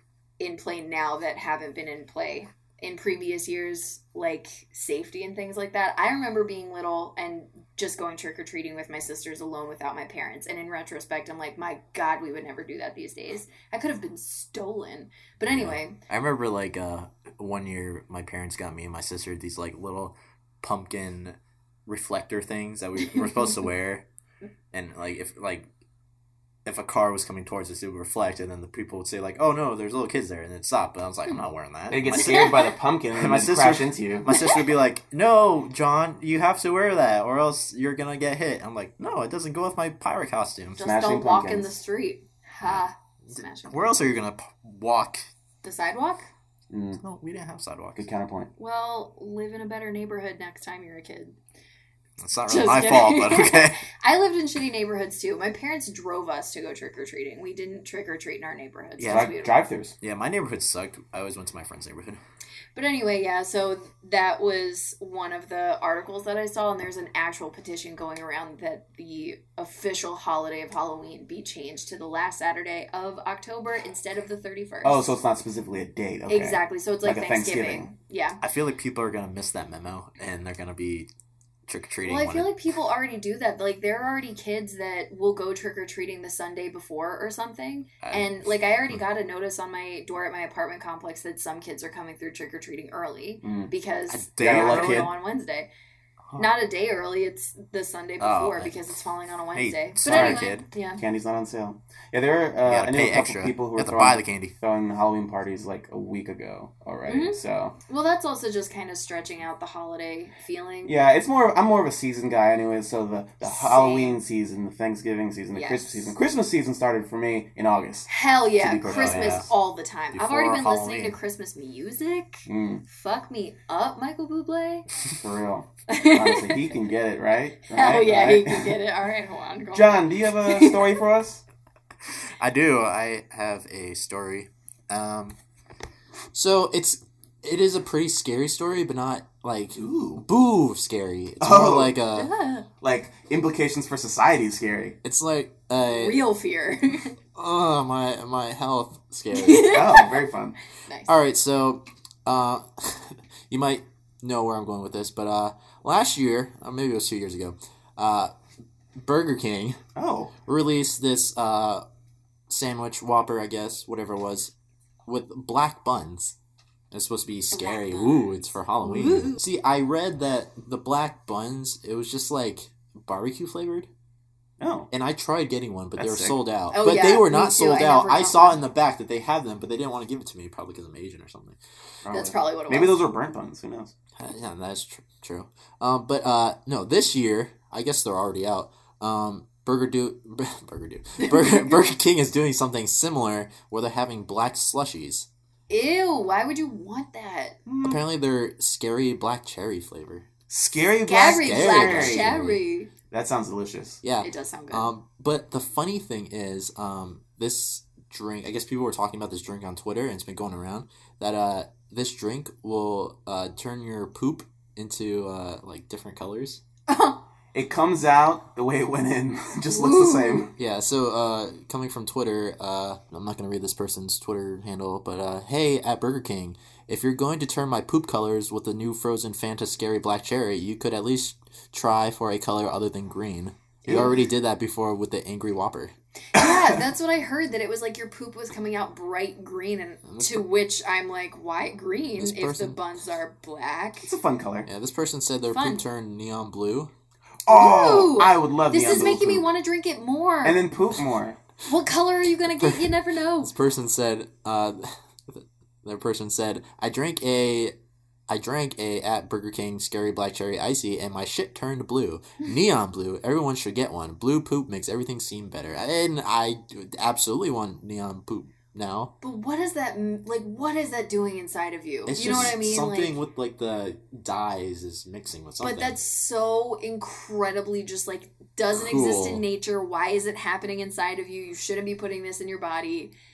in play now that haven't been in play in previous years, like safety and things like that. I remember being little and just going trick or treating with my sisters alone without my parents. And in retrospect, I'm like, my God, we would never do that these days. I could have been stolen. But Yeah. anyway, I remember like uh one year my parents got me and my sister these like little pumpkin reflector things that we were supposed to wear and like if like if a car was coming towards us, it would reflect, and then the people would say like, "Oh no, there's little kids there," and it stopped. But I was like, "I'm not wearing that." They get My- scared by the pumpkin and My then sister- crash into you. My sister would be like, "No, John, you have to wear that, or else you're gonna get hit." I'm like, "No, it doesn't go with my pirate costume. Just Smashing don't walk in pumpkins. the street. Ha. Smashing. Where else are you gonna p- walk?" The sidewalk? Mm, No, we didn't have sidewalks. good counterpoint. Well, live in a better neighborhood next time you're a kid. It's not really Just my kidding. fault, but okay. I lived in shitty neighborhoods too. My parents drove us to go trick or treating. We didn't trick or treat in our neighborhoods. Yeah. That's Drive, weird. drive-throughs. Yeah, my neighborhood sucked. I always went to my friend's neighborhood. But anyway, yeah, so that was one of the articles that I saw, and there's an actual petition going around that the official holiday of Halloween be changed to the last Saturday of October instead of the 31st. Oh, so it's not specifically a date. Okay. Exactly. So it's like, Like a Thanksgiving. Thanksgiving. Yeah. I feel like people are gonna miss that memo, and they're gonna be trick or treating. Well, I feel like people already do that. Like, there are already kids that will go trick or treating the Sunday before or something. And, like, I already got a notice on my door at my apartment complex that some kids are coming through trick or treating early Mm. because A day they're early not going kid? on Wednesday. Huh. Not a day early, it's the Sunday Oh, before okay. because it's falling on a Hey, Wednesday. sorry, but anyway, kid. yeah. Candy's not on sale. Yeah, there are. You Uh, I gotta knew a pay couple extra. people who You were have to buy the throwing, candy. throwing Halloween parties like a week ago already. Mhm. So Well, that's also just kind of stretching out the holiday feeling. yeah, it's more. Of, I'm more of a season guy anyway. So the, the Same. Halloween season, the Thanksgiving season, the Yes. Christmas season. Christmas season started for me in August. Hell yeah, To be perfect. Christmas Yeah. all the time. I've already Before been listening to Halloween. Christmas music. Mm, Fuck me up, Michael Bublé. for real. Hell Honestly, he can get it right. Right? Oh, yeah, he Right? can get it. All right, hold on. Go John, do you have a story for us? I do. I have a story. Um, so it's it is a pretty scary story, but not like Ooh, boo scary. It's Oh. more like a. on. like implications for society is scary. It's like Ah, a. real fear. Oh my my health scary. nice. Oh, very fun. All right, so uh, you might know where I'm going with this, but uh, last year, or maybe it was two years ago, uh, Burger King Oh, released this uh, sandwich Whopper, I guess, whatever it was, with black buns. It's supposed to be scary. buns. Ooh, it's for Halloween. Ooh. See, I read that the black buns, it was just like barbecue flavored, oh, and I tried getting one, but they That's were sick. sold out. Oh, but yeah, they were me not too. sold I out. never I got saw one. in the back that they had them, but they didn't want to give it to me, probably because I'm Asian or something. probably. That's Um, probably what it Maybe was. those were burnt buns. Who knows? Uh, Yeah, that's tr- true. Um, but uh, no, this year I guess they're already out. Um, Burger do Burger do Burger Burger King is doing something similar where they're having black slushies. Ew, why would you want that? Apparently, they're scary black cherry flavor. Scary black Gary Scary. Black Scary. Cherry. That sounds delicious. Yeah. It does sound good. Um, but the funny thing is, um, this drink. I guess people were talking about this drink on Twitter, and it's been going around that uh, this drink will uh, turn your poop into uh, like different colors. It comes out the way it went in, just looks Ooh. the same. Yeah, so uh, coming from Twitter, uh, I'm not going to read this person's Twitter handle, but uh, hey, at Burger King, if you're going to turn my poop colors with the new frozen Fanta Scary Black Cherry, you could at least try for a color other than green. You Ew. already did that before with the Angry Whopper. yeah, that's what I heard. That it was like your poop was coming out bright green, and this to which I'm like, why green this if the person- buns are black? It's a fun color. Yeah, this person said their Fun. poop turned neon blue. Oh, Ooh. I would love This neon is blue making me poop. want to drink it more. And then poop more. what color are you gonna get? You never know. This person said, uh, their person said, I drank a. I drank a at Burger King Scary Black Cherry Icy and my shit turned blue. Neon blue. Everyone should get one. Blue poop makes everything seem better. And I absolutely want neon poop now. But what is that m- like? What is that doing inside of you? It's you know just what I mean? something like, with like the dyes is mixing with something. but that's so incredibly just like doesn't exist Cool. in nature. Why is it happening inside of you? You shouldn't be putting this in your body.